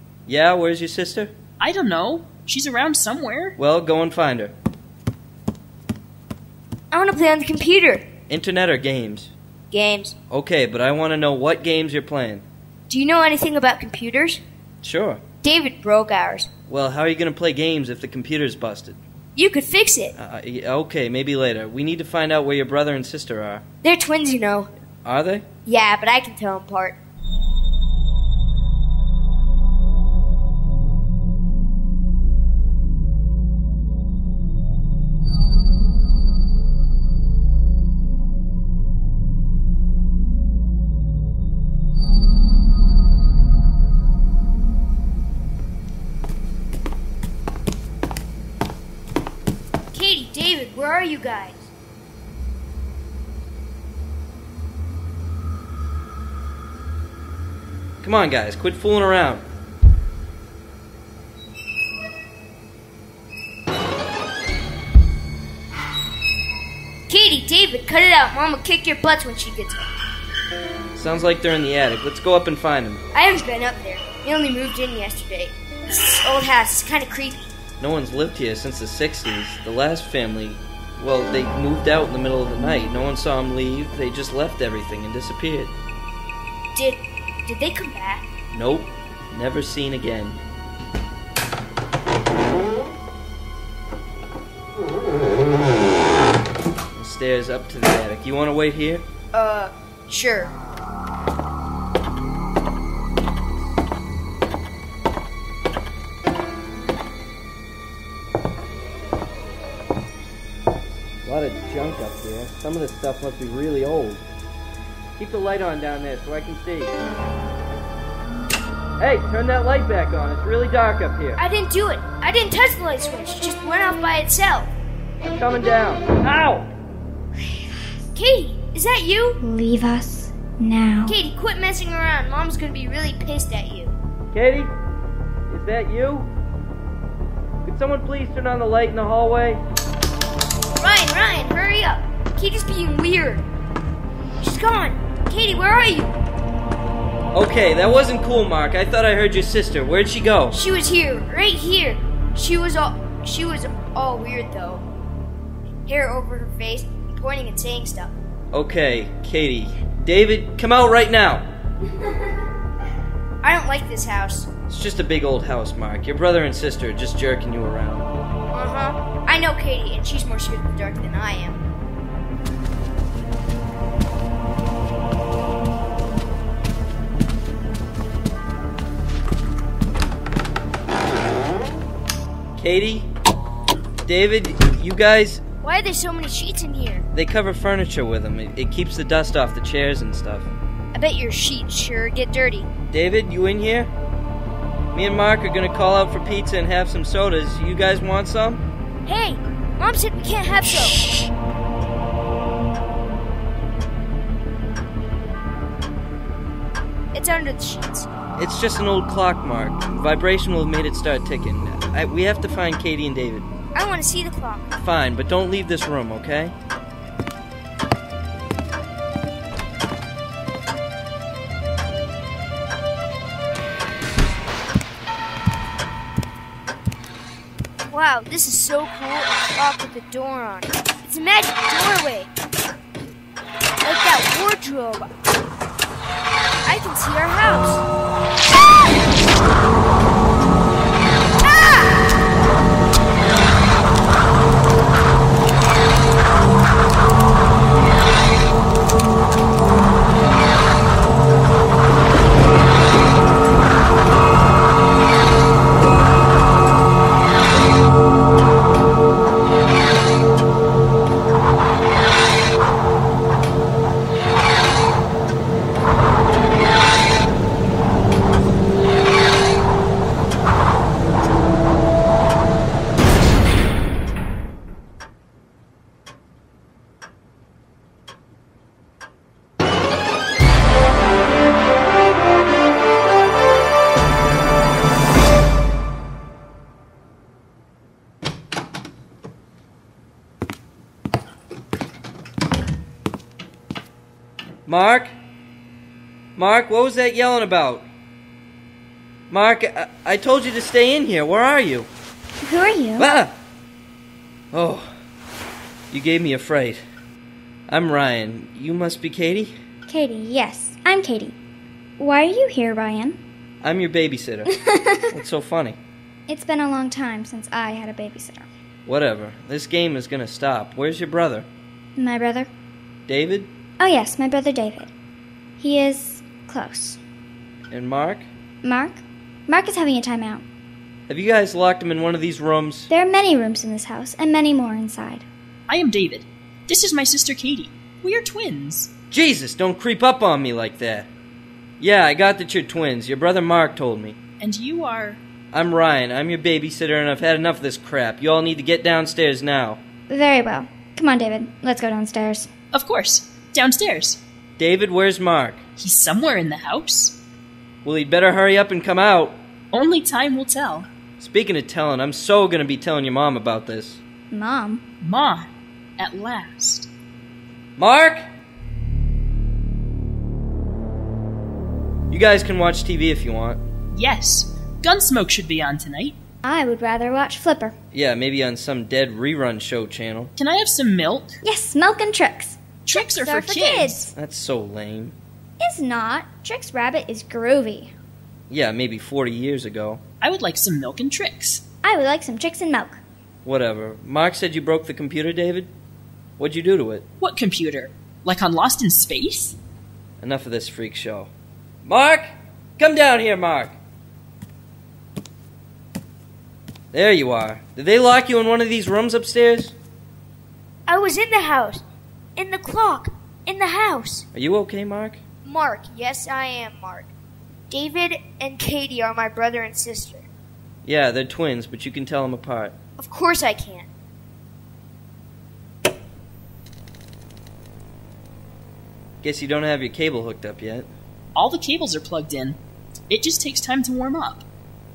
Yeah, where's your sister? I don't know. She's around somewhere. Well, go and find her. I want to play on the computer. Internet or games? Games. Okay, but I want to know what games you're playing. Do you know anything about computers? Sure. David broke ours. Well, how are you going to play games if the computer's busted? You could fix it. Uh, okay, maybe later. We need to find out where your brother and sister are. They're twins, you know. Are they? Yeah, but I can tell them apart. Come on, guys, quit fooling around. Katie, David, cut it out. Mom will kick your butts when she gets home. Sounds like they're in the attic. Let's go up and find them. I haven't been up there. We only moved in yesterday. This old house is kind of creepy. No one's lived here since the 60s. The last family, well, they moved out in the middle of the night. No one saw them leave. They just left everything and disappeared. Did did they come back? Nope, never seen again. The stairs up to the attic. You want to wait here? Uh, sure. A lot of junk up there. Some of this stuff must be really old. Keep the light on down there so I can see. Hey, turn that light back on. It's really dark up here. I didn't do it. I didn't touch the light switch. It just went off by itself. I'm coming down. Ow! Katie, is that you? Leave us now. Katie, quit messing around. Mom's gonna be really pissed at you. Katie? Is that you? Could someone please turn on the light in the hallway? Ryan, Ryan, hurry up. Katie's being weird. She's gone. Katie, where are you? Okay, that wasn't cool, Mark. I thought I heard your sister. Where'd she go? She was here, right here. She was all she was all weird though. Hair over her face, pointing and saying stuff. Okay, Katie. David, come out right now. I don't like this house. It's just a big old house, Mark. Your brother and sister are just jerking you around. Uh huh. I know Katie, and she's more scared of the dark than I am. Katie? David, you guys, Why are there so many sheets in here? they cover furniture with them. It, it keeps the dust off the chairs and stuff. I bet your sheets sure get dirty. David, you in here? Me and Mark are gonna call out for pizza and have some sodas. You guys want some? Hey, Mom said we can't have so. It's under the sheets. It's just an old clock, Mark. Vibration will have made it start ticking. I, we have to find Katie and David. I want to see the clock. Fine, but don't leave this room, okay? Wow, this is so cool. A clock with a door on it. It's a magic doorway. Like that wardrobe. I can see our house. Thank you. Mark? Mark, what was that yelling about? Mark, I, I told you to stay in here. Where are you? Who are you? Ah! Oh. You gave me a fright. I'm Ryan. You must be Katie? Katie, yes, I'm Katie. Why are you here, Ryan? I'm your babysitter. What's so funny? It's been a long time since I had a babysitter. Whatever. This game is gonna stop. Where's your brother? My brother? David? Oh, yes, my brother David. He is close. And Mark? Mark? Mark is having a timeout. Have you guys locked him in one of these rooms? There are many rooms in this house, and many more inside. I am David. This is my sister Katie. We are twins. Jesus, don't creep up on me like that. Yeah, I got that you're twins. Your brother Mark told me. And you are. I'm Ryan. I'm your babysitter, and I've had enough of this crap. You all need to get downstairs now. Very well. Come on, David. Let's go downstairs. Of course. Downstairs. David, where's Mark? He's somewhere in the house. Well, he'd better hurry up and come out. Only time will tell. Speaking of telling, I'm so gonna be telling your mom about this. Mom? Ma, at last. Mark? You guys can watch TV if you want. Yes. Gunsmoke should be on tonight. I would rather watch Flipper. Yeah, maybe on some dead rerun show channel. Can I have some milk? Yes, milk and Trix. Trix are They're for kids. That's so lame. Is not. Trix Rabbit is groovy. Yeah, maybe 40 years ago. I would like some milk and Trix. I would like some Trix and milk. Whatever. Mark said you broke the computer, David? What'd you do to it? What computer? Like on Lost in Space? Enough of this freak show. Mark! Come down here, Mark! There you are. Did they lock you in one of these rooms upstairs? I was in the house. In the clock. In the house. Are you okay, Mark? Mark, yes, I am Mark. David and Katie are my brother and sister. Yeah, they're twins, but you can tell them apart. Of course I can. Guess you don't have your cable hooked up yet. All the cables are plugged in. It just takes time to warm up.